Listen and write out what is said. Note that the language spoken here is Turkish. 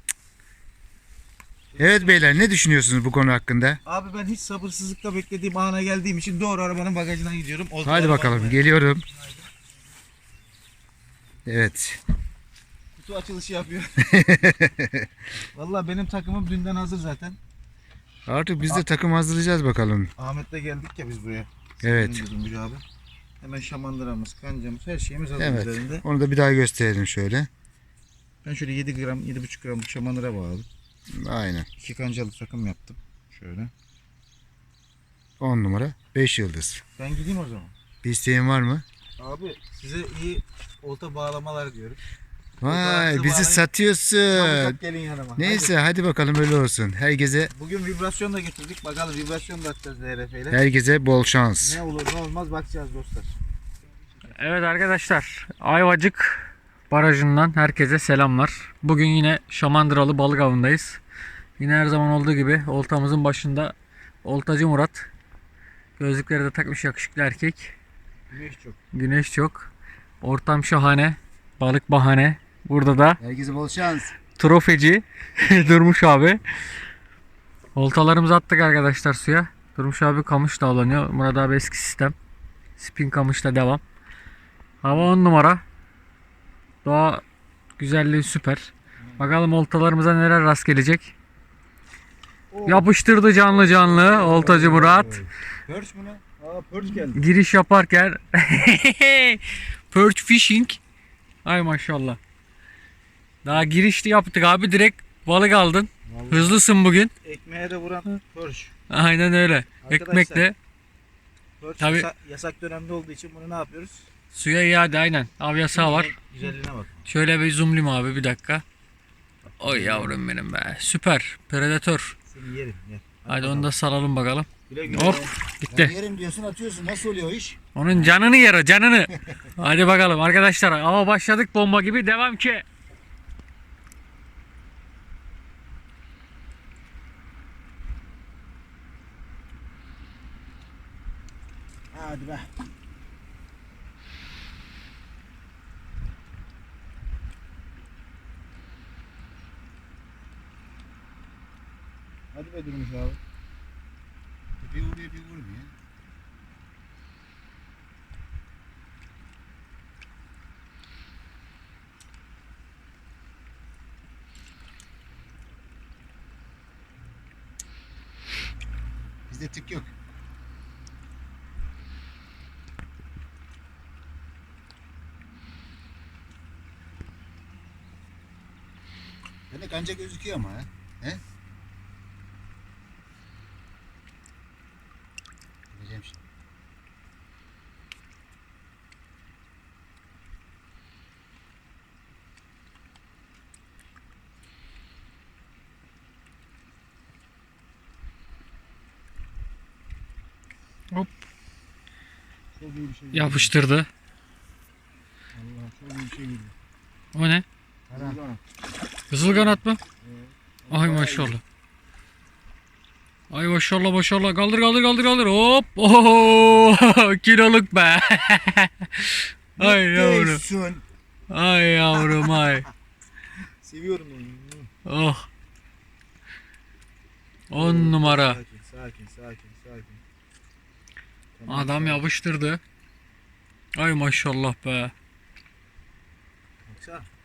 Evet beyler ne düşünüyorsunuz bu konu hakkında? Abi ben hiç sabırsızlıkla beklediğim ana geldiğim için doğru arabanın bagajına gidiyorum. O Hadi bakalım geliyorum. Evet. Kutu açılışı yapıyor. Vallahi benim takımım dünden hazır zaten. Artık biz de takım hazırlayacağız bakalım. Ahmet'le geldik ya biz buraya. Evet. Abi. Hemen şamandıramız, kancamız, her şeyimiz hazır Evet. üzerinde. Onu da bir daha gösterelim şöyle. Ben şöyle 7 gram, 7,5 gram şamandıra bağladım. Aynen. İki kancalı takım yaptım. Şöyle. 10 numara. 5 yıldız. Ben gideyim o zaman. Bir isteğin var mı? Abi size iyi olta bağlamalar diyorum. Vay bizi bari. satıyorsun. Gelin yanıma. Neyse hadi bakalım öyle olsun. Herkese Hadi. Bugün vibrasyon da getirdik. Bakalım vibrasyon da atacağız DRF ile. herkese bol şans. Ne olur ne olmaz bakacağız dostlar. Evet arkadaşlar Ayvacık Barajı'ndan herkese selamlar. Bugün yine Şamandıralı balık avındayız. Yine her zaman olduğu gibi oltamızın başında Oltacı Murat. Gözlükleri de takmış yakışıklı erkek. Güneş çok. Güneş çok. Ortam şahane. Balık bahane. Burada da Herkese bol şans. trofeci Durmuş abi. Oltalarımızı attık arkadaşlar suya. Durmuş abi kamış da avlanıyor. Murat abi eski sistem. Spin kamışla devam. Hava 10 numara. Doğa güzelliği süper. Bakalım oltalarımıza neler rast gelecek. Yapıştırdı canlı canlı oltacı Murat. Perch mü ne? Aa perch geldi. Giriş yaparken Perch fishing. Ay maşallah. Daha girişte yaptık abi direkt balık aldın. Vallahi Hızlısın bugün. ekmeğe de vuran perch. Aynen öyle. Arkadaşlar. Ekmekle Perch Tabii. yasa- yasak dönemde olduğu için bunu ne yapıyoruz? suya iade aynen. Av yasağı var. Güzelliğine bak. Şöyle bir zoomlayayım abi bir dakika. Oy yavrum benim be. Süper. Predatör. Seni yerim. Yer. Hadi onu da salalım bakalım. Güle güle. Hop. Gitti. yerim diyorsun atıyorsun. Nasıl oluyor o iş? Onun canını yer o canını. Hadi bakalım arkadaşlar. Ava başladık bomba gibi. Devam ki. Hadi be. Hadi be Durmuş abi. Bir vuruyor bir vurmuyor. Bizde tık yok. Kanca gözüküyor ama ha. He? Göreceğim şimdi. Hop. Çok iyi bir şey. Yapıştırdı. Allah çok iyi bir şey geliyor. O ne? Karan. Kızıl kanat mı? Ay maşallah. Ay maşallah maşallah. Kaldır kaldır kaldır kaldır. Hop. Oho. Kiloluk be. ay yavrum. Ay yavrum ay. Seviyorum onu. Oh. On numara. Sakin sakin sakin sakin. Tamam, Adam sakin. yapıştırdı. Ay maşallah be. Baksana.